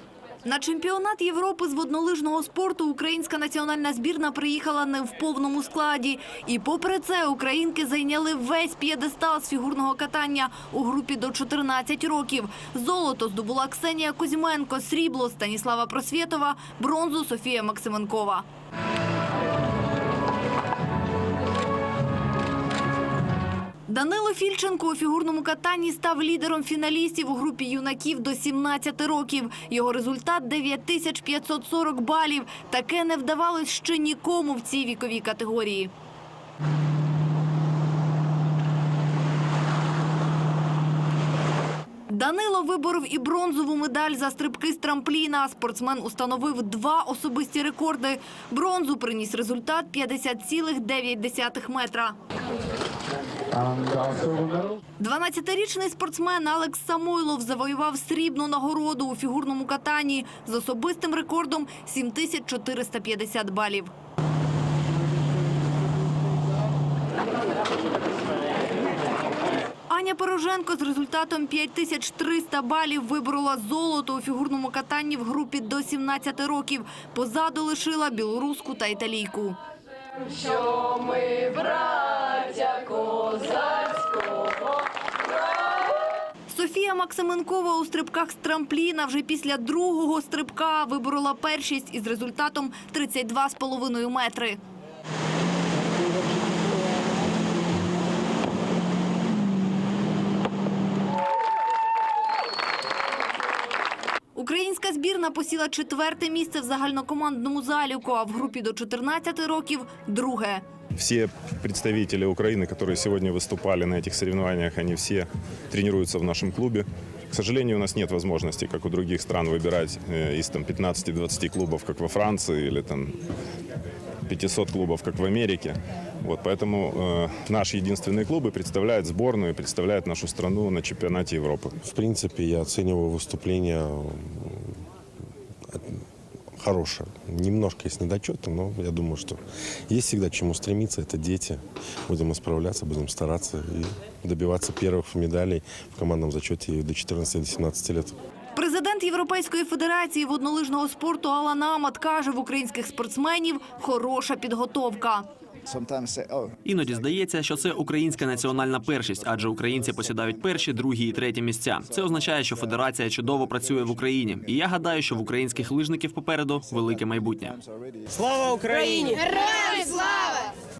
На чемпіонат Європи з воднолижного спорту українська національна збірна приїхала не в повному складі. І попри це українки зайняли весь п'єдестал з фігурного катання у групі до 14 років. Золото здобула Ксенія Кузьменко, срібло Станіслава Просвєтова, бронзу Софія Максименкова. Данило Фільченко у фігурному катанні став лідером фіналістів у групі юнаків до 17 років. Його результат 9540 балів. Таке не вдавалось ще нікому в цій віковій категорії. Данило виборов і бронзову медаль за стрибки з трампліна. Спортсмен установив два особисті рекорди. Бронзу приніс результат 50,9 метра. 12-річний спортсмен Алекс Самойлов завоював срібну нагороду у фігурному катанні з особистим рекордом 7450 балів. Аня Пороженко з результатом 5300 балів виборола золото у фігурному катанні в групі до 17 років. Позаду лишила білоруску та італійку. Софія Максименкова у стрибках з трампліна вже після другого стрибка виборола першість із результатом 32,5 метри. Українська збірна посіла четверте місце в загальнокомандному заліку, а в групі до 14 років – друге. Все представители Украины, которые сегодня выступали на этих соревнованиях, они все тренируются в нашем клубе. К сожалению, у нас нет возможности, как у других стран, выбирать э, из там, 15-20 клубов, как во Франции, или там 500 клубов, как в Америке. Вот, поэтому э, наши единственные клубы представляют сборную, представляют нашу страну на чемпионате Европы. В принципе, я оцениваю выступление хорошее. Немножко есть недочеты, но я думаю, что есть всегда к чему стремиться. Это дети. Будем исправляться, будем стараться и добиваться первых медалей в командном зачете до 14-17 лет. Президент Європейської федерації воднолижного спорту Алан Амат каже: в українських спортсменів хороша підготовка oh, Іноді здається, що це українська національна першість, адже українці посідають перші, другі і треті місця. Це означає, що федерація чудово працює в Україні. І я гадаю, що в українських лижників попереду велике майбутнє.